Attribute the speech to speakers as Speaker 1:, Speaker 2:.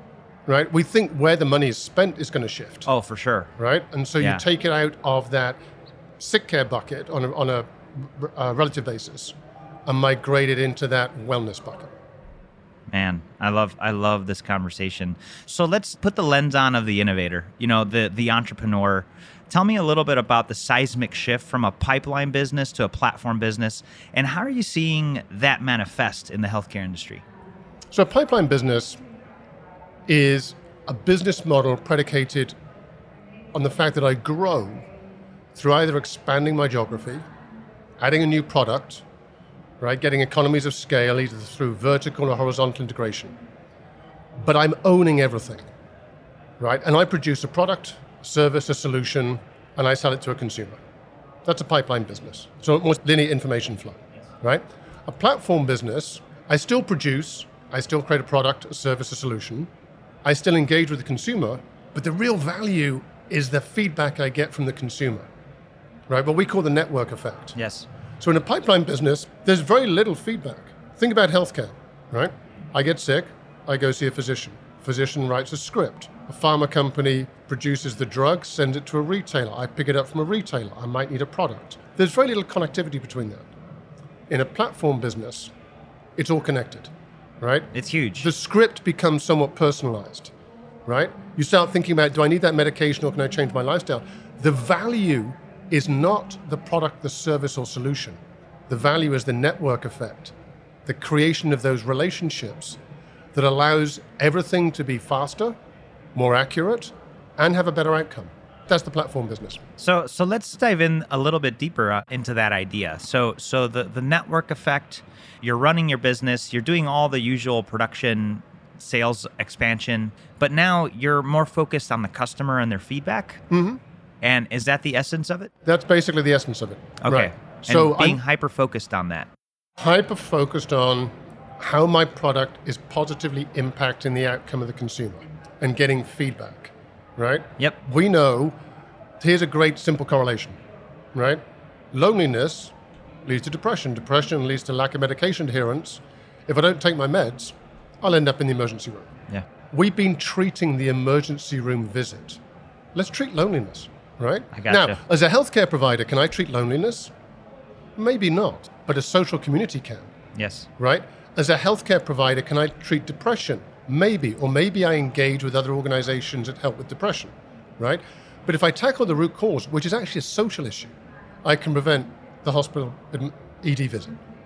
Speaker 1: right? We think where the money is spent is going to shift,
Speaker 2: Oh, for sure.
Speaker 1: right? And so
Speaker 2: Yeah.
Speaker 1: you take it out of that sick care bucket on a, on a uh, relative basis and migrate it into that wellness bucket.
Speaker 2: Man, I love I love this conversation. So let's put the lens on of the innovator, you know, the the entrepreneur. Tell me a little bit about the seismic shift from a pipeline business to a platform business and how are you seeing that manifest in the healthcare industry?
Speaker 1: So a pipeline business is a business model predicated on the fact that I grow through either expanding my geography, adding a new product, right, getting economies of scale either through vertical or horizontal integration. But I'm owning everything, right? And I produce a product, service, a solution, and I sell it to a consumer. That's a pipeline business. So more linear information flow, right? A platform business, I still produce, I still create a product, a service, a solution. I still engage with the consumer, but the real value is the feedback I get from the consumer, right? What we call the network effect.
Speaker 2: Yes.
Speaker 1: So in a pipeline business, there's very little feedback. Think about healthcare, right? I get sick, I go see a physician. Physician writes a script. A pharma company produces the drug, sends it to a retailer. I pick it up from a retailer. I might need a product. There's very little connectivity between that. In a platform business, it's all connected, right?
Speaker 2: It's huge.
Speaker 1: the script becomes somewhat personalized, right? You start thinking about do I need that medication or can I change my lifestyle? The value is not the product, the service, or solution. The value is the network effect, the creation of those relationships that allows everything to be faster, more accurate, and have a better outcome. That's the platform business.
Speaker 2: So so let's dive in a little bit deeper uh, into that idea. So so the the network effect, you're running your business, you're doing all the usual production, sales expansion, but now you're more focused on the customer and their feedback. Mm-hmm. And is that the essence of it?
Speaker 1: That's basically the essence of it.
Speaker 2: Okay.
Speaker 1: Right. So
Speaker 2: being hyper focused on that.
Speaker 1: hyper focused on how my product is positively impacting the outcome of the consumer and getting feedback, right?
Speaker 2: Yep.
Speaker 1: We know here's a great simple correlation, right? Loneliness leads to depression. Depression leads to lack of medication adherence. If I don't take my meds, I'll end up in the emergency room.
Speaker 2: Yeah.
Speaker 1: We've been treating the emergency room visit. Let's treat loneliness, right?
Speaker 2: I gotcha.
Speaker 1: Now, as a healthcare provider, can I treat loneliness? Maybe not, but a social community can,
Speaker 2: Yes.
Speaker 1: right? As a healthcare provider, can I treat depression? Maybe, or maybe I engage with other organizations that help with depression, right? But if I tackle the root cause, which is actually a social issue, I can prevent the hospital ED visit,